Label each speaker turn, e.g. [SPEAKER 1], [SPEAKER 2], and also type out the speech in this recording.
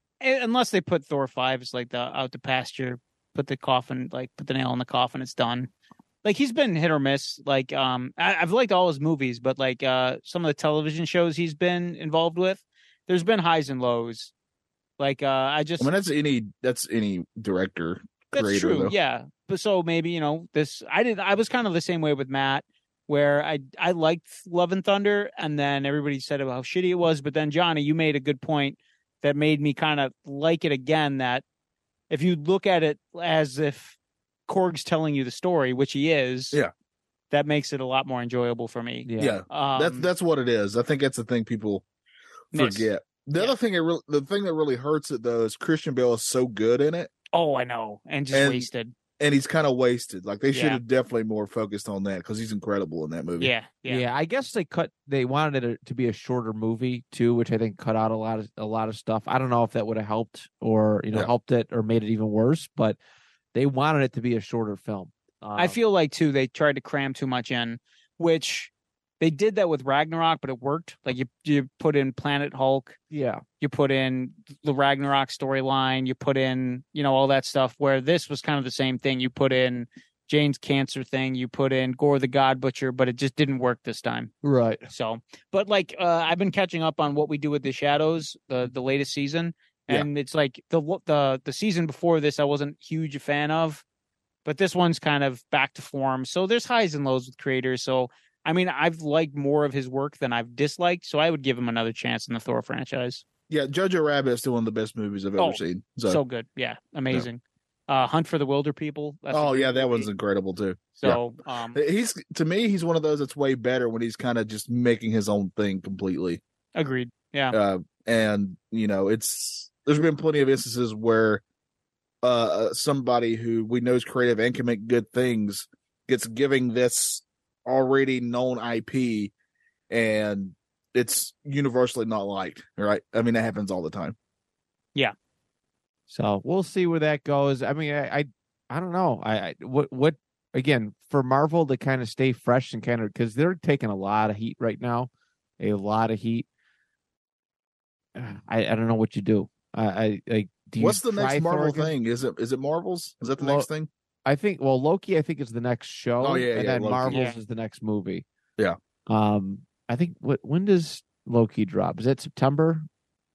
[SPEAKER 1] Eh, Unless they put Thor five as like the out to pasture, put the coffin like put the nail in the coffin, it's done. Like he's been hit or miss. Like um I, I've liked all his movies, but like uh some of the television shows he's been involved with, there's been highs and lows. Like uh I just
[SPEAKER 2] I mean, that's any that's any director.
[SPEAKER 1] That's
[SPEAKER 2] creator,
[SPEAKER 1] true.
[SPEAKER 2] though.
[SPEAKER 1] Yeah. But so maybe, you know, this I did I was kind of the same way with Matt where I I liked Love and Thunder and then everybody said about how shitty it was, but then Johnny, you made a good point that made me kind of like it again that if you look at it as if Korg's telling you the story, which he is,
[SPEAKER 2] Yeah.
[SPEAKER 1] that makes it a lot more enjoyable for me.
[SPEAKER 2] Yeah,
[SPEAKER 3] Yeah,
[SPEAKER 1] Um,
[SPEAKER 2] that's that's what it is. I think that's the thing people
[SPEAKER 1] miss.
[SPEAKER 2] forget. The
[SPEAKER 1] Yeah.
[SPEAKER 2] other thing, it really, the thing that really hurts it though is Christian Bale is so good in it,
[SPEAKER 1] Oh, I know. And just
[SPEAKER 2] And-
[SPEAKER 1] wasted.
[SPEAKER 2] and he's kind of wasted. Like they should
[SPEAKER 1] Yeah.
[SPEAKER 2] have definitely more focused on that because he's incredible in that movie.
[SPEAKER 1] Yeah, yeah.
[SPEAKER 3] yeah. I guess they cut. They wanted it to be a shorter movie too, which I think cut out a lot of a lot of stuff. I don't know if that would have helped or you know
[SPEAKER 2] Yeah.
[SPEAKER 3] helped it or made it even worse, but they wanted it to be a shorter film.
[SPEAKER 1] I
[SPEAKER 3] Um,
[SPEAKER 1] feel like too they tried to cram too much in, which they did that with Ragnarok, but it worked. Like you you put in Planet Hulk,
[SPEAKER 3] yeah,
[SPEAKER 1] you put in the Ragnarok storyline, you put in you know all that stuff. Where this was kind of the same thing. You put in Jane's cancer thing, you put in Gore the God Butcher, but it just didn't work this time.
[SPEAKER 3] right.
[SPEAKER 1] So, but like uh, I've been catching up on what we do with the Shadows, the the latest season,
[SPEAKER 2] Yeah.
[SPEAKER 1] and it's like the lo- the the season before this I wasn't huge a fan of, but this one's kind of back to form. So there's highs and lows with creators. So I mean I've liked more of his work than I've disliked, so I would give him another chance in the Thor franchise.
[SPEAKER 2] yeah. Jojo Rabbit is still one of the best movies I've
[SPEAKER 1] Oh,
[SPEAKER 2] ever seen.
[SPEAKER 1] So,
[SPEAKER 2] So,
[SPEAKER 1] good, yeah, amazing. Uh, Hunt for the Wilder People. that's a
[SPEAKER 2] oh
[SPEAKER 1] great
[SPEAKER 2] yeah, that
[SPEAKER 1] movie.
[SPEAKER 2] one's incredible too.
[SPEAKER 1] so. Um,
[SPEAKER 2] He's to me, he's one of those that's way better when he's kind of just making his own thing completely.
[SPEAKER 1] agreed. Yeah,
[SPEAKER 2] Uh, and you know, it's there's been plenty of instances where uh somebody who we know is creative and can make good things gets giving this already known IP, and it's universally not liked. Right? I mean, that happens all the time.
[SPEAKER 3] So we'll see where that goes. I mean, I I, I don't know. I, I what what again for Marvel to kind of stay fresh and kind of because they're taking a lot of heat right now, a lot of heat. Uh, I, I don't know what you do. I, I like. Do you
[SPEAKER 2] What's the
[SPEAKER 3] try
[SPEAKER 2] next Marvel
[SPEAKER 3] Thorgan?
[SPEAKER 2] thing? Is it is it Marvels? Is that the
[SPEAKER 3] Well,
[SPEAKER 2] next thing?
[SPEAKER 3] I think well Loki I think is the next show.
[SPEAKER 2] Oh, yeah,
[SPEAKER 3] and
[SPEAKER 2] yeah,
[SPEAKER 3] then
[SPEAKER 2] Loki.
[SPEAKER 3] Marvels
[SPEAKER 1] Yeah.
[SPEAKER 3] is the next movie.
[SPEAKER 2] Yeah.
[SPEAKER 3] Um I think what when does Loki drop? Is that September?